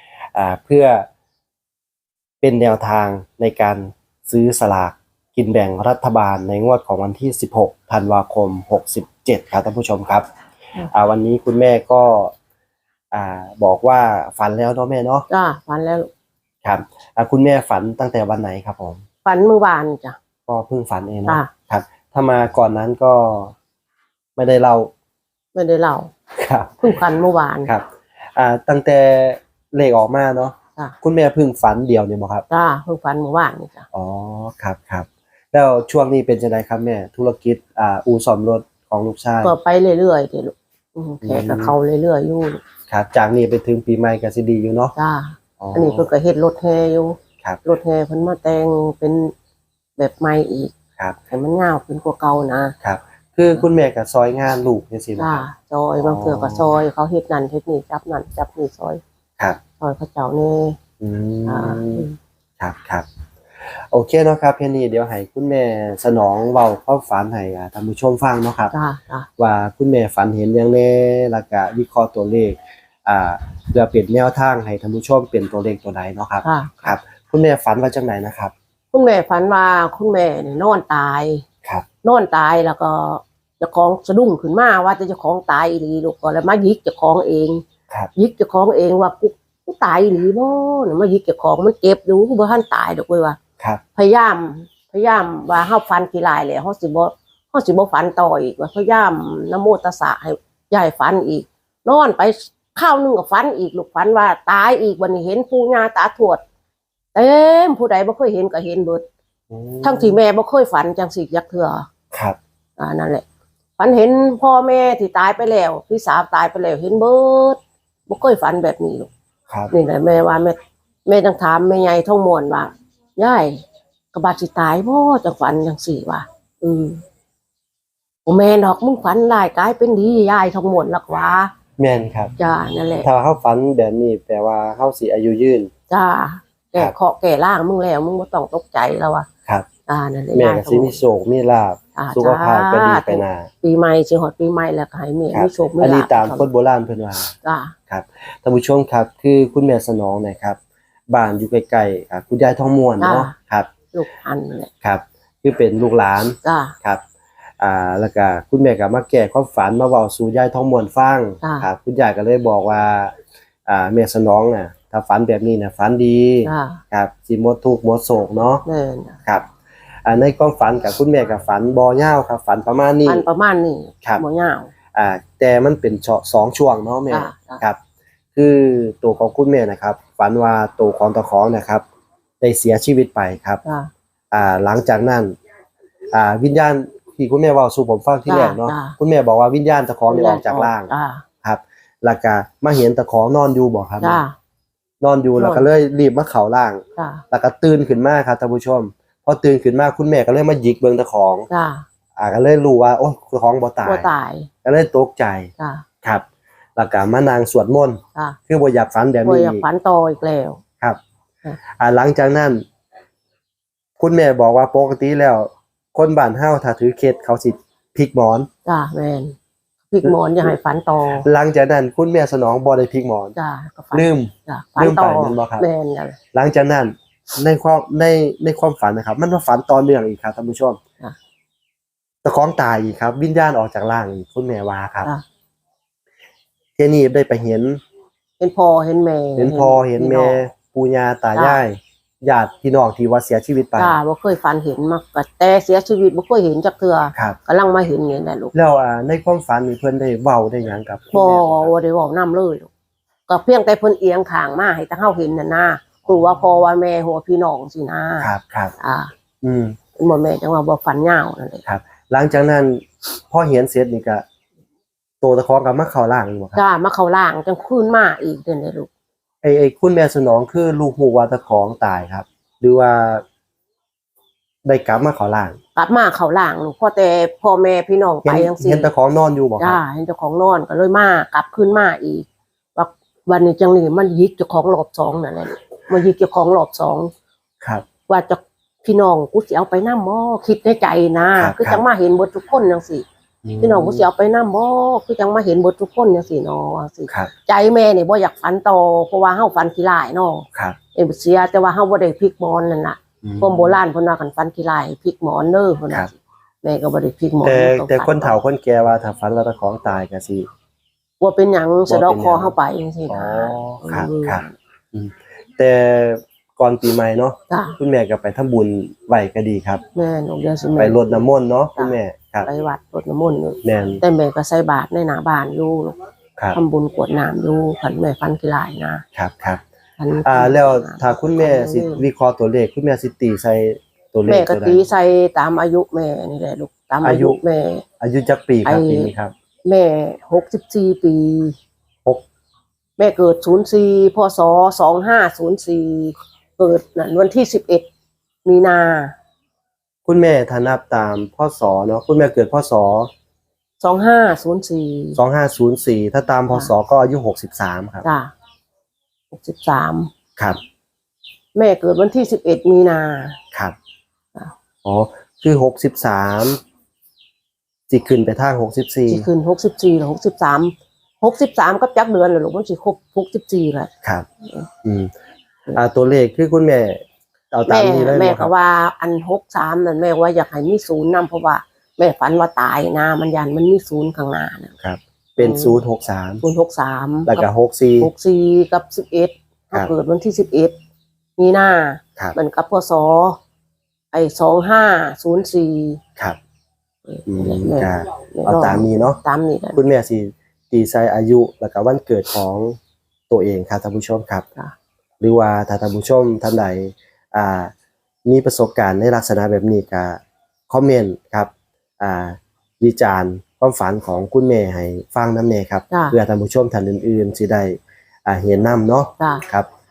อ่าเพื่อเป็นแนวทางในการซื้อสลากกินแบ่งรัฐบาลในงวดของวันที่ 16 ธันวาคม 67 ครับท่านผู้ชมครับค่ะอ่าวันนี้คุณแม่ก็อ่าบอกว่าฝันแล้วเนาะแม่เนาะจ้าฝันแล้ว ครับอ่าคุณแม่ฝันตั้งแต่วันไหนครับผมฝันเมื่อวานจ้ะ ก็เพิ่งฝันเองจ้าเนาะครับ ถ้ามาก่อนนั้นก็ไม่ได้เล่าไม่ได้เล่าครับ เพิ่งฝันเมื่อวาน ครับ อ่า ตั้งแต่เลขออกมาเนาะจ้าคุณแม่เพิ่งฝันเดียวเนี่ยบ่ครับ จ้าเพิ่งฝันเมื่อวานนี่จ้ะอ๋อ ครับครับ แล้วช่วงนี้เป็นจะไดครับแม่ ธุรกิจ อ่า อู่ซ่อมรถของลูกชาย ก็ไปเรื่อยๆเดี๋ยวลูกอืมแขกกับเขาเรื่อยๆอยู่ครับ จากนี้ไปถึงปีใหม่ก็สิดีอยู่เนาะ จ้า อ๋ออันนี้เพิ่นก็เฮ็ดรถแฮอยู่ครับ รถแฮเพิ่นมาแต่งเป็นแบบใหม่อีกครับ ให้มันงามขึ้นกว่าเก่านะครับ คือคุณแม่กับซอยงานลูกจังซี่บ่จ้าครับ ซอยบางเทื่อก็ซอยเขาเฮ็ดนั่นเฮ็ดนี่จับนั่นจับนี่ซอยครับ ซอยเขาเจ้าแน่อือ่าม ครับครับโอเคเนาะครับเพียงนี้เดี๋ยวให้คุณแม่สนองเว้าความฝันให้อ่าท่านผู้ชมฟังเนาะครับ จ้าจ้าว่าคุณแม่ฝันเห็นอย่างแน่แล้วก็วิเคราะห์ตัวเลข อ่าเพื่อเป็นแนวทางให้ท่านผู้ชมเป็นตัวเลขตัวใดเนาะครับ ค่ะครับ คุณแม่ฝันว่าจังไหนนะครับ คุณแม่ฝันว่าคุณแม่เนี่ยนอนตายครับ นอนตายแล้วก็เจ้าของสะดุ้งขึ้นมาว่าจะเจ้าของตายอีหลีลูกก็เลยมายิกเจ้าของเองครับ ยิกเจ้าของเองว่ากูกูตายอีหลีบ่เนี่ยมายิกเจ้าของมันเจ็บอยู่กูบ่ทันตายดอกเว้ยว่า ครับ พยายามพยายามว่าเฮาฟันกี่ลายแล้วเฮาสิบ่เฮาสิบ่ฝันต่ออีกว่าพยายามนะโมตัสสะให้ยายฝันอีก นอนไป ข้าวหนึงก็ฝันอีกลูกฝันว่า ตายอีกวันนี้เห็นปู่ย่าตาทวดเต็มผู้ใดบ่เคยเห็นก็เห็นเบิดอืมทั้งที่แม่บ่เคยฝันจังสิยักเถื่อครับ อ่านั่นแหละฝันเห็นพ่อแม่ที่ตายไปแล้ว พี่สาวตายไปแล้วเห็นเบิดบ่เคยฝันแบบนี้หรอกครับนี่แหละแม่ว่าแม่แม่ต้องถามแม่ใหญ่ท่องมวลว่ายายกระบาดสิตายบ่จังฝันจังสี่ว่าอืมบ่แม่นดอกมึงฝันหลายกลายเป็นดียายท่องมวลลักว่า แม่นครับ จ้านั่นแหละถ้าเขาฝันแบบนี้แปลว่าเขาสิอายุยืน จ้าแก่ครับเคาะแก่ล่างมึงแล้วมึงบ่ต้องตกใจแล้วว่ะครับอ่านั่นแหละแม่ยายก็ท่สิองมมีวลโชคมีลาภอ่าสุขภาพก็ดีไปจ้าหน้าปีใหม่สิฮอดปีใหม่แล้วก็ให้แม่ครับมีโชคมีอันลานี้ภตามคนโบราณเพิ่นว่าจ้าท่านผู้ชมครับ คือคุณแม่สนองนะครับบ้านอยู่ใกล้ๆอ่าคุณยายทองม้วนเนาะครับ ลูกพันธุ์นั่นแหละครับ คือเป็นลูกหลานจ้าครับ อ่าแล้วก็คุณแม่ก็มาแก้ความฝันมาเว้าสู่ยายทองม้วนฟังค่ะครับคุณยายก็เลยบอกว่าอ่าแม่สนองน่ะถ้าฝันแบบนี้น่ะฝันดีจ้าครับสิหมดทุกข์หมดโศกเนาะแม่นจ้ะครับอ่าในความฝันกับคุณแม่ก็ฝันบ่ยาวครับฝันประมาณนี้พันประมาณนี้ครับบ่ยาวอ่าแต่มันเป็นช่อสองช่วงเนาะแม่ จ้าจ้าครับคือตัวของคุณแม่นะครับ ฝันว่าตัวของตะของนะครับ ได้เสียชีวิตไปครับ จ้าอ่าหลังจากนั้นอ่าวิญญาณ ที่คุณแม่เว่าสู่ผมฟังที่แรกเนาะจ้ะ คุณแม่บอกว่าวิญญาณตะของได้ออกจากร่างจ้าครับแล้วก็มาเห็นตะของนอนอยู่บอกครับ จ้านอนอยู่แล้วก็เลยรีบมาเข่าร่าง จ้าแล้วก็ตื่นขึ้นมาครับท่านผู้ชม พอตื่นขึ้นมาคุณแม่ก็เลยมาหยิกเบิ่งตะของ จ้าอ่าก็เลยรู้ว่าโอ้ตะของบ่ตายบ่ตายก็เลยตกใจจ้าครับแล้วก็มานางสวดมนต์จ้าคือบ่อยากฝันแบบบ่นี้อยากอีกฝันต่ออีกแล้ว ครับค่ะอ่าหลังจากนั้น คุณแม่บอกว่าปกติแล้ว คนบ้านเฮาถ้าถือเคล็ดเขาสิพลิกหมอน จ้าแม่นพลิกหมอนอย่าให้ฝันต่อหลังจากนั้นคุณแม่สนองบ่ได้พลิกหมอนจ้าก็ฝันลืม จ้าฝันลืมไปต่อแม่นบ่ครับ แม่นจ้ะ หลังจากนั้นในความในในความฝันนะครับ มันมาฝันต่อเนื่องอีกครับท่านผู้ชมจ้ะตะของตายอีกครับ วิญญาณออกจากร่างอีกคุณแม่ว่าครับจ้าเทนี่ได้ไปเห็น เห็นพ่อเห็นแม่เห็นพ่อเห็นแม่ปู่ย่าตายาย ญาติพี่น้องที่ว่าเสียชีวิตไป จ้าบ่เคยฝันเห็นมาก็แต่เสียชีวิตบ่เคยเห็นจักเทื่อครับกำลังมาเห็นนี่แหละลูกแล้วอ่าในความฝันนี่เพิ่นได้เว้าได้หยังกับคุณบ่แม่บ่ครับบ่ได้เว้านำเลยลูกก็เพียงแต่เพิ่นเอียงข้างมาให้แต่เฮาเห็นน่ะนะกลัวว่าพ่อว่าแม่หัวพี่น้องสินะครับ ครับ อ่าอืมเป็นบ่แม่จังว่าบ่ฝันยาวนั่นแหละครับหลังจากนั้นพอเห็นเสร็จนี่ก็โตตะคองกับมาเข้าล่างอยู่บ่ครับ จ้ามาเข้าล่างจังคืนมาอีกเด้อลูก ไอ้ไอ้คุณแม่สนองคือลูกหูว่าตะคองตายครับ หรือว่าได้กลับมาเข้าล่างกลับมาเข้าล่างลูกพอแต่พ่อแม่พี่น้องเห็ไปนจังซี่เห็นตะคองนอนอยู่บ่คจ้ารับเห็นเจ้าของนอนก็เลยมากลับคืนมาอีกว่าวันนี้จังนี้มันยิกเจ้าของรอบสองนั่นแหละมายิกเจ้าของรอบสองครับ ว่าจะพี่น้องกูสิเอาไปนำบ่คิดในใจนะครับ คือครับจังมาเห็นเบิดทุกคนจังซี่ พี่น้องกูสิเอาไปนำบ่คือจังมาเห็นเบิดทุกคนจังซี่เนาะว่าสิครับใจแม่นี่บ่อยากฝันต่อเพราะว่าเฮาฝันขี้ลายเนาะครับเอ็มเสียแต่ว่าเฮาบ่ได้พลิกหมอนนั่นน่ะอืมพวกโบราณเพิ่นว่ากันฝันขี้ลายพลิกหมอนเด้อเพิ่นครัว่าบแม่ก็บ่ได้พลิกหมอนแต่องแต่ฝัคนเฒ่าคนแก่ว่าถ้าฝันว่าตะของตายก็สิว่าเป็นหยังสะเดอกคอเข้าไปจังซี่อ๋อนะครับอืมครับอืมแต่ก่อนปีใหม่เนาะจ้ะคุณแม่ก็ไปทำบุญไหวก็ดีครับแม่นกเดียวสิไปแม่รดน้ำมนต์เนาะคุณแม่ ครับ ไปวัดรดน้ำมนต์อยู่แม่น แต่แม่ก็ใส่บาตรในหน้าบ้านอยู่ครับ ทำบุญกรวดน้ำอยู่คันแม่ฟันขี้ลายนะครับครับคันอ่าแล้วถ้าคุณแม่สิวิเคราะห์ตัวเลขคุณแม่สิตีใส่ตัวเลแม่ขก็ตัวใด ตีใส่ตามอายุแม่นี่แหละลูกตามอาอายุ ยุแม่ อายุจักปีครับไอ้ ปีนี้ครับแม่หกสิบสี่ปี หกแม่เกิดศูนย์สี่พศสองห้าศูนย์สี่เกิดนั่นวันที่สิบเอ็ดมีนา คุณแม่ถ้านับตามพ่อสอเนาะคุณแม่เกิดพ่อสอสองห้าศูนย์สี่สองห้าศูนย์สี่ถ้าตามพศก็อายุหกสิบสามครับจ้ะหกสิบสามครับ แม่เกิดวันที่สิบเอ็ดมีนาครับจ้ะอ๋อคือหกสิบสามสิขึ้นไปทางหกสิบสี่ที่คืนหกสิบสี่หรือหกสิบสามหกสิบสามก็จักเดือนเลยลูกมันสิครบหกสิบสี่แหละครับ อืมอ่าตัวเลขคือคุณแม่ เอาตาแม่มนี้เลยแม่บ่คก็รับ ว่าอันหกสามนั่นแม่ว่าอยากให้มีศูนย์นำเพราะว่าแม่ฝันว่าตายนะมันยันมันมีศูนย์ข้างหน้านะครับ เป็นอืมศูนย์หกสามศูนย์หกสามแล้วก็หกสี่ หกสี่กับสิบเอ็ดครับเกิดวันที่สิบเอ็ดมีนาครับ มันกับพศไอ้สองห้าศูนย์สี่ครับ อืมแม่ก็แม่เอาตามนี้เนาะ ตามนี้แหละคุณแม่สิตีไซอายุแล้วก็วันเกิดของตัวเองครับท่านผู้ชมครับจ้ะหรือว่าถ้าท่านผู้ชมท่านใด อ่ามีประสบการณ์ในลักษณะแบบนี้ก็คอมเมนต์ครับอ่าวิจารณ์ความฝันของคุณแม่ให้ฟังน้ำเนครับจ้ะ เพื่อท่านผู้ชมท่านอื่นๆสิได้อ่าเห็นนํเนาะ จ้ะ ครับ